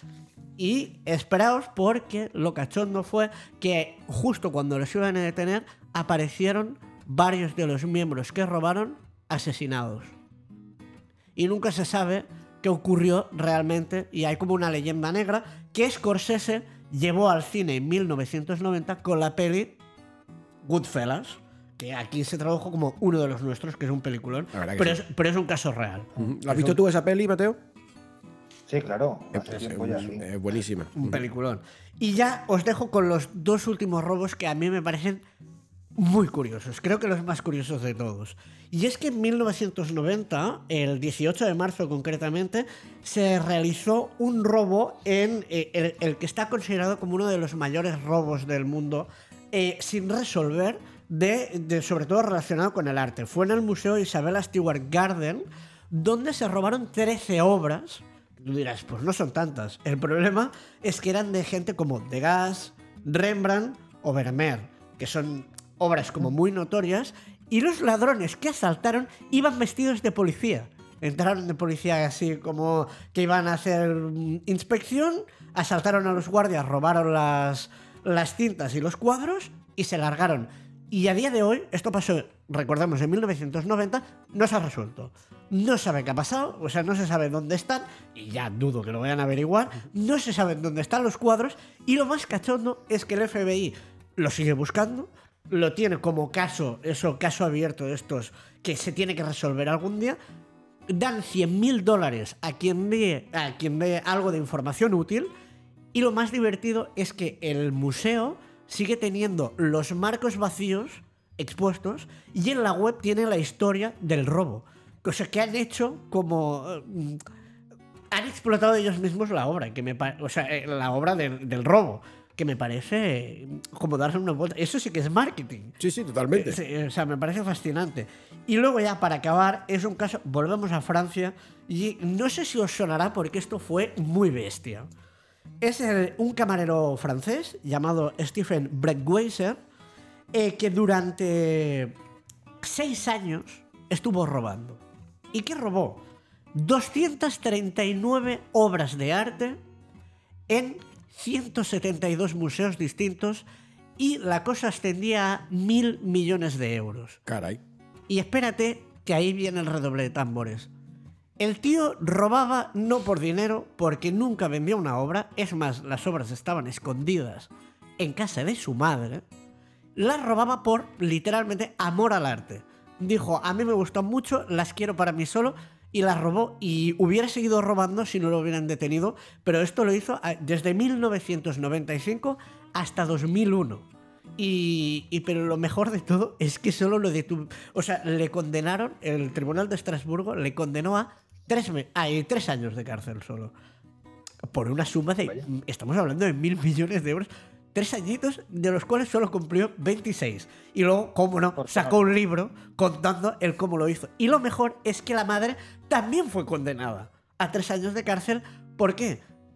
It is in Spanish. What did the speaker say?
Y esperaos porque lo cachondo fue que justo cuando los iban a detener aparecieron varios de los miembros que robaron asesinados. Y nunca se sabe qué ocurrió realmente y hay como una leyenda negra que Scorsese llevó al cine en 1990 con la peli Goodfellas, que aquí se tradujo como uno de los nuestros, que es un peliculón, pero, sí. es, pero es un caso real. Ujú. ¿La has visto tú esa peli, Mateo? Sí, claro. Hace Es, tiempo ya, sí. es buenísima. Un peliculón. Y ya os dejo con los dos últimos robos que a mí me parecen muy curiosos. Creo que los más curiosos de todos. Y es que en 1990, el 18 de marzo concretamente, se realizó un robo en eh, el, el que está considerado como uno de los mayores robos del mundo eh, sin resolver, de, de- sobre todo relacionado con el arte. Fue en el Museo Isabella Stewart Garden, donde se robaron 13 obras. Tú dirás, pues no son tantas. El problema es que eran de gente como Degas, Rembrandt o Vermeer, que son obras como muy notorias, y los ladrones que asaltaron iban vestidos de policía. Entraron de policía así como que iban a hacer mm, inspección, asaltaron a los guardias, robaron las, las cintas y los cuadros y se largaron. Y a día de hoy, esto pasó, recordemos, en 1990, no se ha resuelto. No sabe qué ha pasado, o sea, no se sabe dónde están, y ya dudo que lo vayan a averiguar, no se sabe dónde están los cuadros, y lo más cachondo es que el FBI lo sigue buscando, lo tiene como caso, eso, caso abierto de estos, que se tiene que resolver algún día, dan 100 mil dólares a quien dé a quien dé algo de información útil y lo más divertido es que el museo sigue teniendo los marcos vacíos expuestos y en la web tiene la historia del robo. Cosa que han hecho como... eh, mm, han explotado ellos mismos la obra, que me o sea, eh, la obra del, del robo, que me parece eh, como darse una vuelta. Eso sí que es marketing. Sí, sí, totalmente. Sí, o sea, me parece fascinante. Y luego ya para acabar, es un caso, volvemos a Francia y no sé si os sonará porque esto fue muy bestia. Es el- un camarero francés llamado Stephen Breckweiser eh, que durante seis años estuvo robando. ¿Y qué robó? 239 obras de arte en 172 museos distintos y la cosa ascendía a mil millones de euros. Caray. Y espérate que ahí viene el redoble de tambores. El tío robaba no por dinero, porque nunca vendió una obra, es más, las obras estaban escondidas en casa de su madre, las robaba por literalmente amor al arte. Dijo, a mí me gustan mucho, las quiero para mí solo, y las robó y hubiera seguido robando si no lo hubieran detenido, pero esto lo hizo ah, desde 1995 hasta 2001. Y, y- pero lo mejor de todo es que solo lo detuvo. O sea, le condenaron, el Tribunal de Estrasburgo le condenó a tres, eh, tres años de cárcel solo. Por una suma de. Vaya. Estamos hablando de mil millones de euros. Tres añitos, de los cuales solo cumplió 26. Y luego, cómo no, sacó un libro contando el cómo lo hizo. Y lo mejor es que la madre también fue condenada a tres años de cárcel. ¿Por qué?